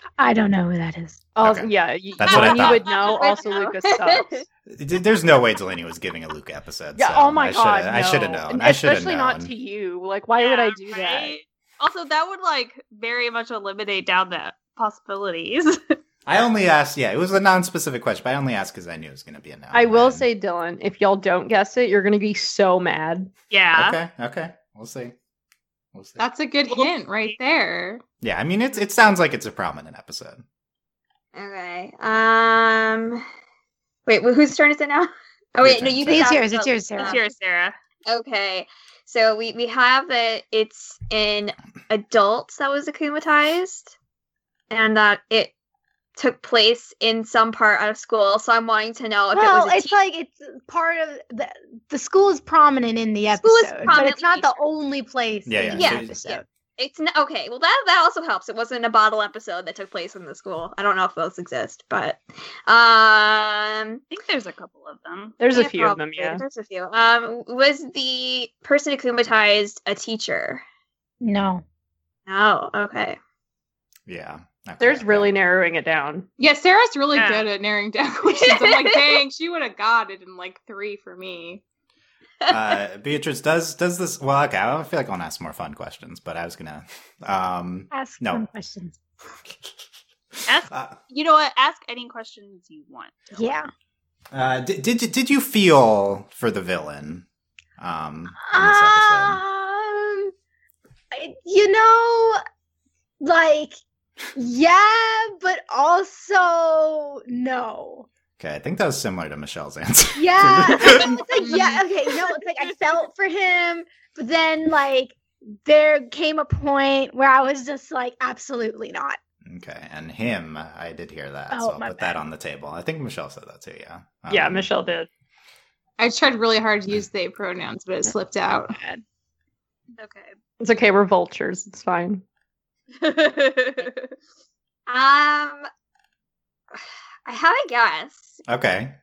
I don't know who that is. Also, Okay. yeah, you, That's what I Delaney thought. would know. Also, I know. Lucas sucks. D- There's no way Delaney was giving a Luca episode. Yeah. so oh my I shoulda- god. I should have no. known. And I should have Especially known. not to you. Like, why would I do Yeah, that? right? Also, that would like very much eliminate down the possibilities. I only asked, yeah, it was a non-specific question, but I only asked because I knew it was going to be a no. I will And- say, Dylan, if y'all don't guess it, you're gonna be so mad. yeah. Okay, okay, we'll see. We'll see. That's a good hint right there. yeah, I mean, it's it sounds like it's a prominent episode. Okay. Um. Wait, wh- whose turn is it now? Oh wait, no, turn, you. Sarah. can It's ask yours, it's the- yours, Sarah. It's yours, Sarah. Okay. So we we have that it's in adults that was akumatized, and that it took place in some part out of school. So I'm wanting to know if well, it was a it's like it's part of the the school is prominent in the School is episode, but it's not the prominently- only place. Yeah, in yeah. the Yeah. episode. It's n okay. Well, that that also helps. It wasn't a bottle episode that took place in the school. I don't know if those exist, but I um, think there's a couple of them. There's a yeah, few of them, probably. yeah. There's a few. Um, was the person akumatized a teacher? No, Oh, okay. Yeah, Okay, There's okay. really narrowing it down. Yeah, Sarah's really Yeah. good at narrowing down questions. I'm like, dang, she would have got it in like three for me. uh, Beatrice does does this. Well, okay, I feel like I want to ask more fun questions, but I was gonna. Um, ask No. some questions. Ask- uh, You know what? Ask any questions you want. Yeah, uh, did, did you- did you feel for the villain? Um, in this Uh. episode? um, I- you know, like yeah, but also no. Okay, I think that was similar to Michelle's answer. Yeah, I know, it's like yeah, okay, no, it's like I felt for him, but then like there came a point where I was just like, absolutely not. Okay, and him, I did hear that, Oh, so I'll my put bad. that on the table. I think Michelle said that too. Yeah. yeah, Um, Michelle did. I tried really hard to use they pronouns, but it slipped out. It's okay. We're vultures. It's fine. Okay. Um, I have a guess. Okay, Um,